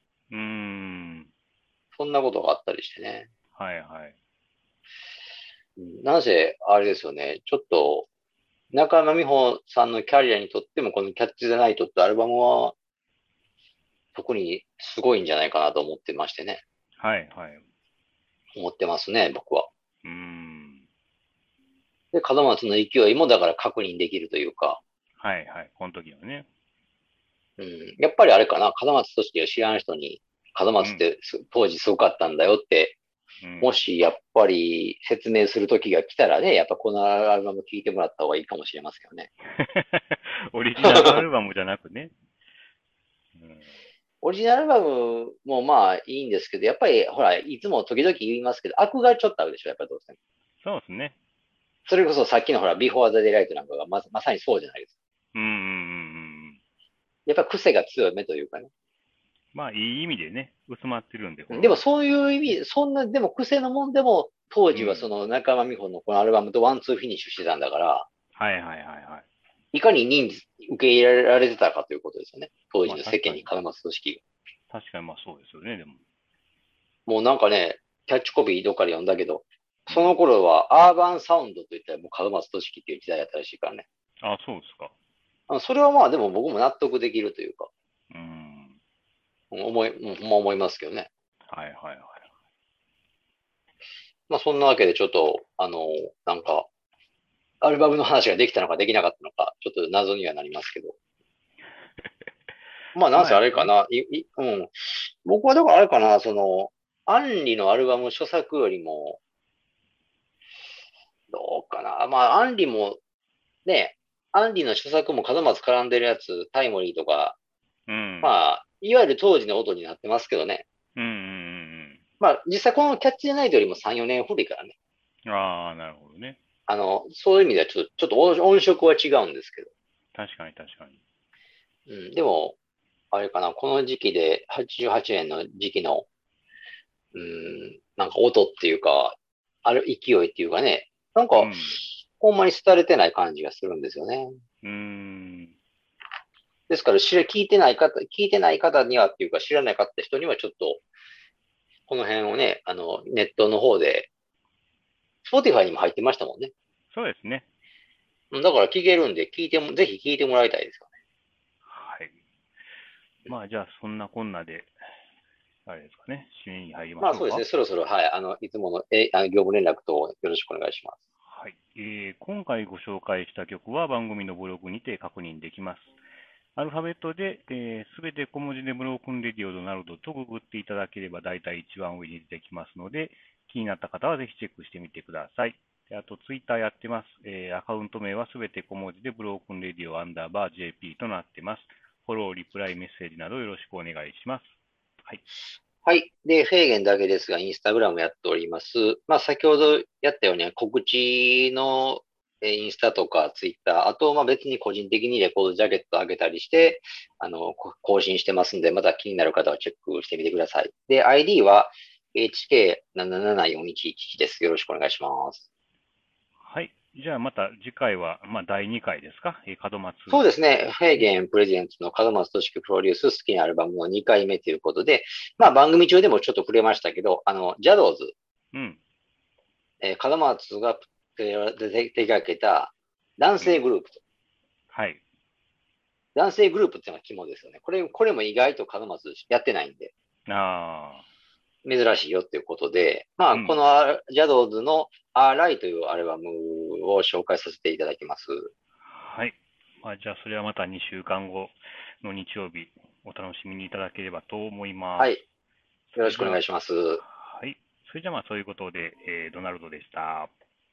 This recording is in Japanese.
うーん。そんなことがあったりしてね。はいはい。うんなぜ、あれですよね、ちょっと、中山美穂さんのキャリアにとっても、このキャッチ・ザ・ナイトってアルバムは、特にすごいんじゃないかなと思ってましてね。はいはい。思ってますね、僕は。うーん。で、門松の勢いもだから確認できるというか、はいはい。この時はね。うん、やっぱりあれかな、門松として知らん人に、門松ってす当時すごかったんだよって、うん、もしやっぱり説明する時が来たらね、やっぱこのアルバム聴いてもらった方がいいかもしれませんよね。オリジナルアルバムじゃなくね。うん、オリジナルアルバムもまあいいんですけど、やっぱりほら、いつも時々言いますけど、悪がちょっとあるでしょ、やっぱりどうしても。そうですね。それこそさっきのほら、ビフォーザデイライトなんかがままさにそうじゃないですか。うんうんうんうん。やっぱ癖が強めというかね。まあ、いい意味でね、薄まってるんで。でもそういう意味、そんな、でも癖のもんでも、当時はその中山美穂のこのアルバムとワンツーフィニッシュしてたんだから、はいはいはいはい。いかに人数受け入れられてたかということですよね。当時の世間に絡ます組織が。確かにまあそうですよね、でも。もうなんかね、キャッチコピーどっかで読んだけど、その頃はアーバンサウンドといったらもう門松俊樹っていう時代だったらしいからね。あそうですか。それはまあでも僕も納得できるというか、うん。思い、うんほんま思いますけどね。はいはいはい。まあそんなわけでちょっと、あの、なんか、アルバムの話ができたのかできなかったのか、ちょっと謎にはなりますけど。まあ、なんせあれかな、いいうん。僕はだからあれかな、その、アンリのアルバム初作よりも、どうかな。まあ、アンリも、ね、アンリの初作も門松絡んでるやつ、タイモリーとか、うん。まあ、いわゆる当時の音になってますけどね。うんうんうんまあ、実際このキャッチ・ナイトよりも3、4年古いからね。うん。ああ、なるほどね。あの、そういう意味ではちょっと、ちょっと音音色は違うんですけど。確かに確かに。うん、でも、あれかな、この時期で、88年の時期の、うん、なんか音っていうか、ある勢いっていうかね、なんか、うん。ほんまに廃れてない感じがするんですよね。うーん。ですから、知ら、聞いてない方、聞いてない方にはっていうか、知らなかった人にはちょっと、この辺をね、あの、ネットの方で、Spotify にも入ってましたもんね。そうですね。うんだから聞けるんで、聞いても、ぜひ聞いてもらいたいですよね。はい。まあ、じゃあ、そんなこんなで、あれですかね、締めに入りましょうか。まあそうですね、そろそろ、はい、あの、いつもの、え、あの業務連絡とよろしくお願いします。はい、えー今回ご紹介した曲は番組のブログにて確認できます。アルファベットで、す、え、べ、て小文字でブロークンレディオドナルドとググっていただければ大体一番上に出てきますので、気になった方はぜひチェックしてみてください。であと、ツイッターやってます。えーアカウント名はすべて小文字でブロークンレディオアンダーバー JP となってます。フォロー、リプライ、メッセージなどよろしくお願いします。はい。はい。で、フェーゲンだけですが、インスタグラムやっております。まあ、先ほどやったように、告知のインスタとかツイッター、あと、まあ別に個人的にレコードジャケット上げたりして、あの、更新してますんで、また気になる方はチェックしてみてください。で、ID は HK774111 です。よろしくお願いします。はい。じゃあまた次回は、まあ、第2回ですか、えー門松。そうですね。フェーゲンプレゼンツの門松俊樹プロデュース好きなアルバムの2回目ということで、まあ番組中でもちょっと触れましたけど、あの、ジャドーズ、うん。えー、門松が手手手掛けた男性グループと、はい。男性グループっていうのが肝ですよね。これ、これも意外と門松やってないんで、あ珍しいよっていうことで、まあ、うんこのアジャドーズのアーライというアルバムを紹介させていただきます。あ。はい。まあ、じゃあ、それはまた2週間後の日曜日、お楽しみにいただければと思います。はい。よろしくお願いします。はい。それじゃあ、まあ、そういうことで、えードナルドでした。